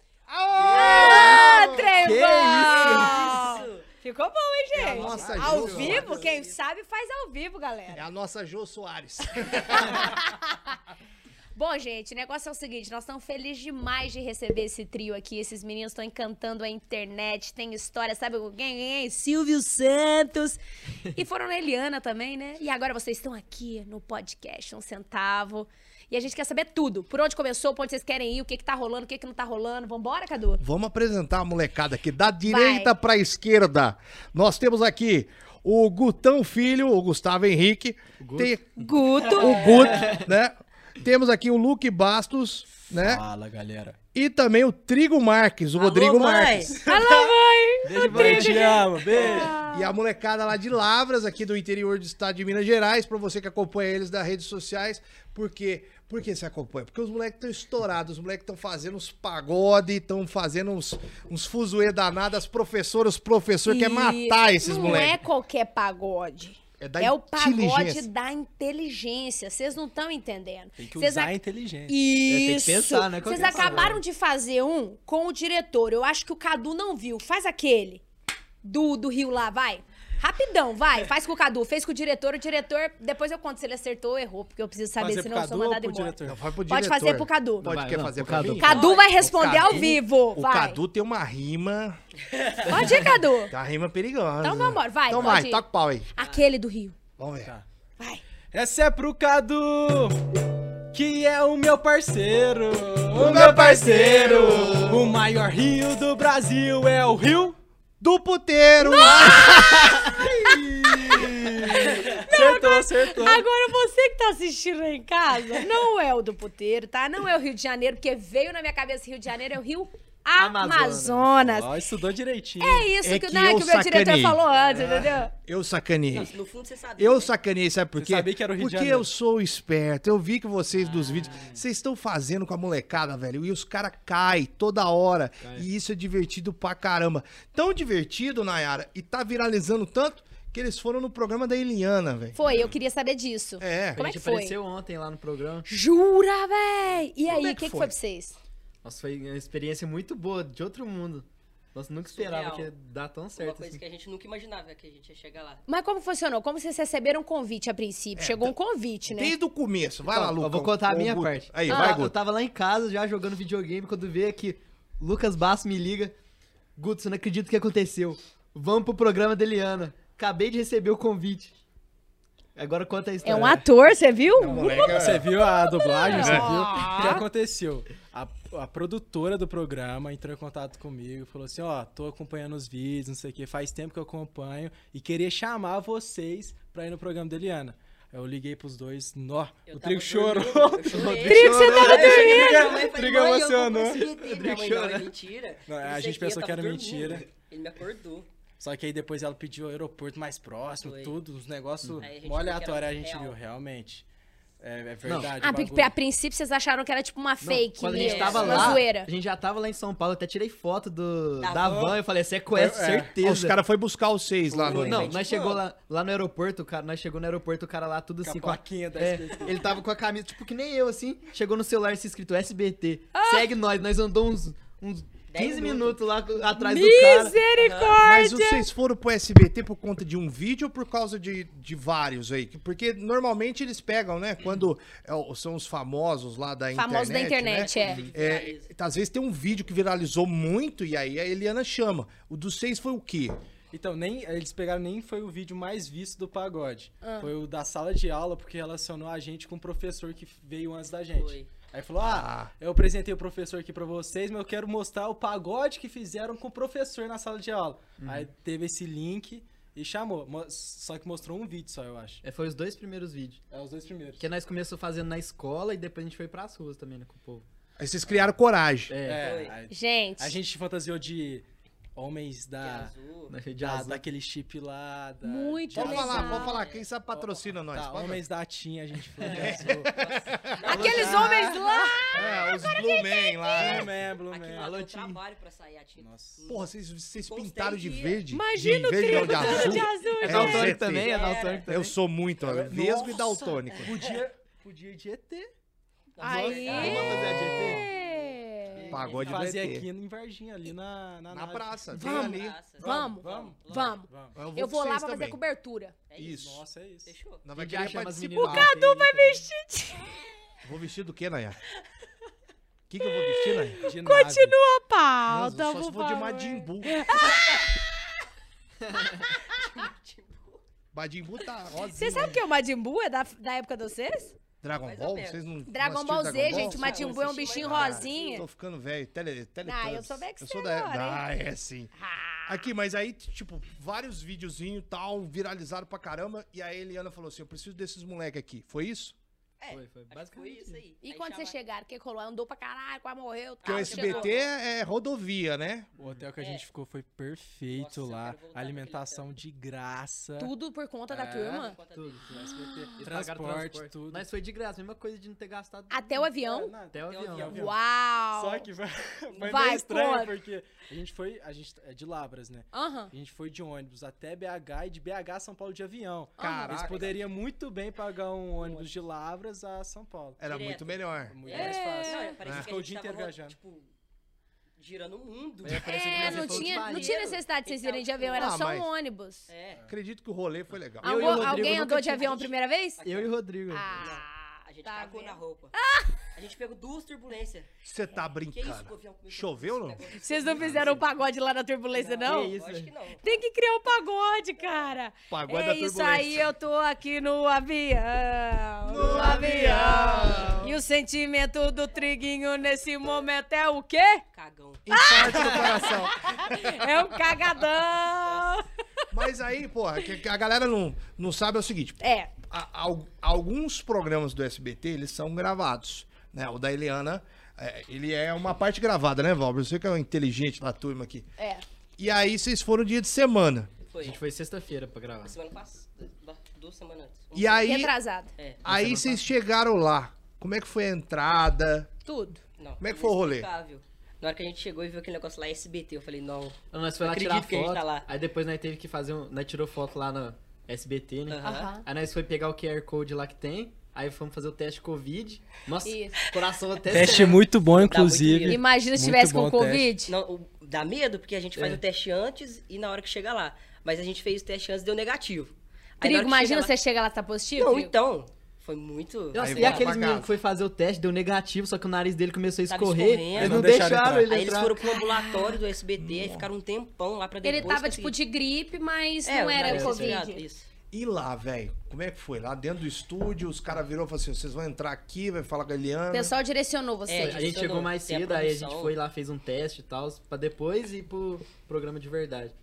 Ah, Que Trevão! Ficou bom, hein, gente? É a nossa ao Ju, vivo, Soares. quem sabe faz ao vivo, galera. É a nossa Jô Soares. Bom, gente, o negócio é o seguinte: nós estamos felizes demais de receber esse trio aqui. Esses meninos estão encantando a internet, tem história, sabe com quem? Quem? Silvio Santos. E foram na Eliana também, né? E agora vocês estão aqui no podcast, um centavo. E a gente quer saber tudo. Por onde começou, por onde vocês querem ir, o que, que tá rolando, o que, que não tá rolando. Vambora, Cadu? Vamos apresentar a molecada aqui, da direita pra esquerda. Nós temos aqui o Gutão Filho, o Gustavo Henrique, tem Guto. o Gut, né? Temos aqui o Luke Bastos, né? Fala, galera. E também o Trigo Marques, o Rodrigo mãe. Marques. Alô, mãe! Beijo, mãe, te amo. Beijo. Ah. E a molecada lá de Lavras, aqui do interior do estado de Minas Gerais, pra você que acompanha eles das redes sociais, porque por que você acompanha? Porque os moleques estão estourados, os moleques estão fazendo uns pagode, estão fazendo uns, uns fuzuê danado, as professoras, os professores querem matar esses não é moleques. qualquer pagode. É da é o inteligência. pagode da inteligência. Vocês não estão entendendo. Tem que Vocês usar ac- a inteligência. É, Tem que Isso. pensar, né? Vocês acabaram de fazer um com o diretor. Eu acho que o Cadu não viu. Faz aquele do, do Rio lá, vai. Rapidão, vai. Faz com o Cadu. Fez com o diretor. O diretor, depois eu conto se ele acertou ou errou, porque eu preciso saber, Fazer senão pro eu sou Cadu ou mandado pro embora. diretor? Não, vai pro é Pode diretor. fazer pro Cadu. Pode Vai, quer não, fazer pro pra Cadu. mim? Cadu vai responder Cadu- ao vivo. O vai. Cadu tem uma rima, tá- Pode ir, Cadu. tem uma rima é perigosa. Então vambora, vai, Então pode vai, ir. toca o pau aí. Aquele do Rio. Vamos ver. Tá. Vai. Essa é pro Cadu, que é o meu parceiro. O meu parceiro. O maior rio do Brasil é o Rio. Do puteiro! Acertou, acertou. Agora, você que tá assistindo aí em casa, não é o do puteiro, tá? Não é o Rio de Janeiro, porque veio na minha cabeça Rio de Janeiro, é o Rio Amazonas. Ó, estudou direitinho. É isso É que, que não, é eu que o meu diretor sacanei. falou antes, entendeu? Eu sacaneei. No fundo você sabia. Eu né? sacaneei, sabe por Você quê? sabia que era o Rio de Porque Janeiro. eu sou esperto. Eu vi que vocês dos vídeos, vocês estão fazendo com a molecada, velho. E os caras caem toda hora. E isso é divertido pra caramba. Tão divertido, Nayara, e tá viralizando tanto que eles foram no programa da Eliana, velho. Foi, eu queria saber disso. É. Como a é que gente foi? apareceu ontem lá no programa. Jura, véi! E aí, o é que, que que foi foi? pra vocês? Nossa, foi uma experiência muito boa, de outro mundo. Nós nunca esperava Surreal. que ia dar tão Uma certo coisa assim. que é a gente nunca imaginava que a gente ia chegar lá. Mas como funcionou? Como vocês receberam um convite a princípio? Chegou um convite, né? Desde o começo. Vai lá, Então, Lucas. Eu vou contar a minha parte. Ah, tá. Aí, eu, vai, eu Guto. tava lá em casa já jogando videogame quando veio aqui. Lucas Basso me liga. Guto, você não acredita o que aconteceu. Vamos pro programa da Eliana. Acabei de receber o convite. Agora conta a É história. um ator, você viu? Moleque, é. Você viu a dublagem? Você viu? Ah. O que aconteceu? A, a produtora do programa entrou em contato comigo, falou assim: ó, tô acompanhando os vídeos, não sei o que, faz tempo que eu acompanho e queria chamar vocês pra ir no programa da Eliana. Aí Eu liguei pros dois, nó, Eu o tava Trigo chorou. dormindo, eu chorei. Trigo, você tava Aí eu cheguei dormindo. pra minha mãe e falei, Trigo "Mãe, eu emocionou. vou pro SBT". Minha mãe, não, é chorou. mentira. Não, Não a sei gente o quê, eu pensou tava que era dormindo. mentira. Ele me acordou. Só que aí depois ela pediu o aeroporto mais próximo, Foi. tudo, uns negócios Aí a gente mó viu que era aleatórios, a gente real. viu, realmente. É, é verdade. Ah, o porque a bagulho. princípio vocês acharam que era tipo uma Não, fake quando a mesmo, gente tava uma lá, zoeira. a gente já tava lá em São Paulo, até tirei foto do, Da da, van. van. eu falei, sequestro, É. certeza. Os caras foram buscar os seis lá no. Não, Foi, nós tipo, chegou mano. lá, lá no aeroporto, o cara, nós chegou no aeroporto, o cara lá tudo Com a assim plaquinha da é, SBT. Ele tava com a camisa, tipo que nem eu assim, chegou no celular se escrito SBT. Ah! Segue nós, nós andou uns uns 15 minutos lá atrás do cara. Misericórdia! Mas vocês foram pro SBT por conta de um vídeo ou por causa de, de vários aí? Que- Porque normalmente eles pegam, né? Quando é, o- são os famosos lá da internet. Famoso da internet, né? é. É, às vezes tem um vídeo que viralizou muito e aí a Eliana chama. O dos seis foi o quê? Então, nem, eles pegaram nem foi o vídeo mais visto do pagode. Ah. Foi o da sala de aula, porque relacionou a gente com o professor que veio antes da gente. Foi. Aí falou: ah, eu apresentei o professor aqui pra vocês, mas eu quero mostrar o pagode que fizeram com o professor na sala de aula. Aí teve esse link e chamou. Mo- Só que mostrou um vídeo só, eu acho. É, foi os dois primeiros vídeos. É os dois primeiros. Porque nós começamos fazendo na escola e depois a gente foi pras ruas também, né, com o povo. Aí vocês criaram coragem. É, Foi. a- Gente, a, gente fantasiou de homens da, azul. Na rede da azul. daquele chip lá. Da, Muito de Pode legal. falar, pode falar. Quem sabe patrocina nós. Tá, Pode- homens da Tinha, a gente fantasiou. aqueles homens lá. É, os Blue Man lá. é? Blue né? Man, Blue Aqui Man. dá um Alô, Tim. trabalho pra sair a tinta. Nossa. Porra, vocês, vocês Gostei pintaram de de- verde. Imagina o de verde, trio não, de azul. de azul. É, É gente. daltônico também? É daltônico também? Eu sou muito ó, vesgo e daltônico. Podia, podia ir de ET. Aí. Aí, vamos fazer a É. Pagode do Fazer ET. aqui no Varginha, ali na Na, Na nave. praça. tem Vamos. ali. Vamos, Vamos. vamos. Vamos. Eu vou, Eu vou com lá vocês pra fazer também. cobertura. Isso. Nossa, é isso. Fechou. Nós A vai gente querer chama as participar. meninas lá, tem vai mexer. Vou vestir do que, Naya? O que, que eu vou vestir, né? Naya? Continua. Uma pauta, Nossa, só se por for de favor. Madimbu. Madimbu tá rosinha. Você sabe o que é o Majin Buu? É da, da época de vocês? Dragon Mais ou Ball? menos. Vocês não não Dragon assistiram Ball Z, Dragon gente. O Ball? Majin Buu é um bichinho Cara, rosinha. Tô ficando velho. Tele, tele, Ah, eu sou Teletubbies. Baxter sou da agora, Ah, é sim. Aqui, mas aí, tipo, vários videozinhos e tal, viralizaram pra caramba. E aí a Eliana falou assim: eu preciso desses moleque aqui. Foi isso? É, Foi, foi. acho que Basicamente foi isso aí. E Aí quando vocês chama- chegaram, que colou, andou pra caralho, quase morreu. Porque o tal, SBT Ah, chegou. é rodovia, né? O hotel que a É. gente ficou foi perfeito Nossa, eu lá. quero voltar Alimentação de graça. Tudo por conta da É. turma? Conta Tudo. né, dele. Eles Transporte, pagaram transporte, tudo. Mas foi de graça, mesma coisa de não ter gastado. Ah, Até o avião? Não, Até o Até o avião. avião. Uau! É, Só que foi, foi Vai, meio estranho, conta. porque a gente foi. A gente é de Labras, né? Aham. A gente foi de ônibus até BH e de BH a São Paulo de avião. Caraca. Eles poderiam muito bem pagar um ônibus de Lavras a São Paulo. Era Direto. muito melhor. Muito É. mais fácil. Não, parecia que Ficou a o dia gente tava, inteiro ro- viajando. tipo, girando o mundo. É, não Foi de tinha, não maneiro. tinha necessidade de vocês irem de avião, era Ah, só mas- um ônibus. É. Acredito que o rolê foi legal. Eu e Algu- o Rodrigo alguém nunca andou de tinha- avião a primeira vez? Eu e o Rodrigo. Ah, A gente tá cagou na vendo? Ah! roupa. A gente pegou duas turbulências. Você tá Que é isso, brincando. Covião? Comigo? Choveu ou não? Vocês não fizeram o pagode lá na turbulência, não? Que isso, Acho que não. Tem que criar um pagode, cara. Pagode é da isso turbulência. aí, eu tô aqui no avião. No avião. E o sentimento do Triguinho nesse momento é o quê? Cagão. Infarte no coração. É um cagadão. Mas aí, porra, que que a galera não, não sabe é o seguinte: É, a- al- alguns programas do SBT, eles são gravados, né? O da Eliana, é, ele é uma parte gravada, né, Valber? Você que é o inteligente da turma aqui. é. E aí vocês foram dia de semana. Foi. A gente foi sexta-feira pra gravar. Semana passada. Duas semanas antes. E aí, Retrasado. É. aí vocês chegaram lá. Como é que foi a entrada? Tudo. Não. Como é que foi o rolê? inexplicável. Na hora que a gente chegou e viu aquele negócio lá SBT, eu falei, não. Ah, Nós foi lá Acredito tirar que a gente foto. tá lá. Aí depois nós teve que fazer um. Nós tirou foto lá na SBT, né? Aham. Aí nós foi pegar o QR Code lá que tem. Aí fomos fazer o teste Covid. Nossa, Isso. coração até. Teste é muito bom, inclusive. inclusive. medo. Imagina se Muito tivesse com bom o teste. Covid. Não, o- dá medo, porque a gente faz É. o teste antes e na hora que chega lá. Mas a gente fez o teste antes e deu negativo. Aí na Trigo, hora que imagina chega você chega lá e tá positivo? lá... Não, Trigo? então. Foi muito. assim, Nossa, Aí e volta pra aqueles meninos casa. que foi fazer o teste, deu negativo, só que o nariz dele começou a Tava escorrer. escorrendo. Eles Não não deixaram deixaram entrar. ele Aí eles entrar. foram pro ambulatório do SBT, aí ficaram um tempão lá pra depois. Ele tava, tipo, de conseguir- gripe, mas É, não era nariz esfriado, Covid. Isso. E lá, velho? Como é que foi? Lá dentro do estúdio, os caras virou e falaram assim: vocês vão entrar aqui, vai falar com a Eliana. O pessoal direcionou É, A você. gente Isso chegou não- mais tem a cedo, aí a produção. gente foi lá, fez um teste e tal, pra depois ir pro programa de verdade.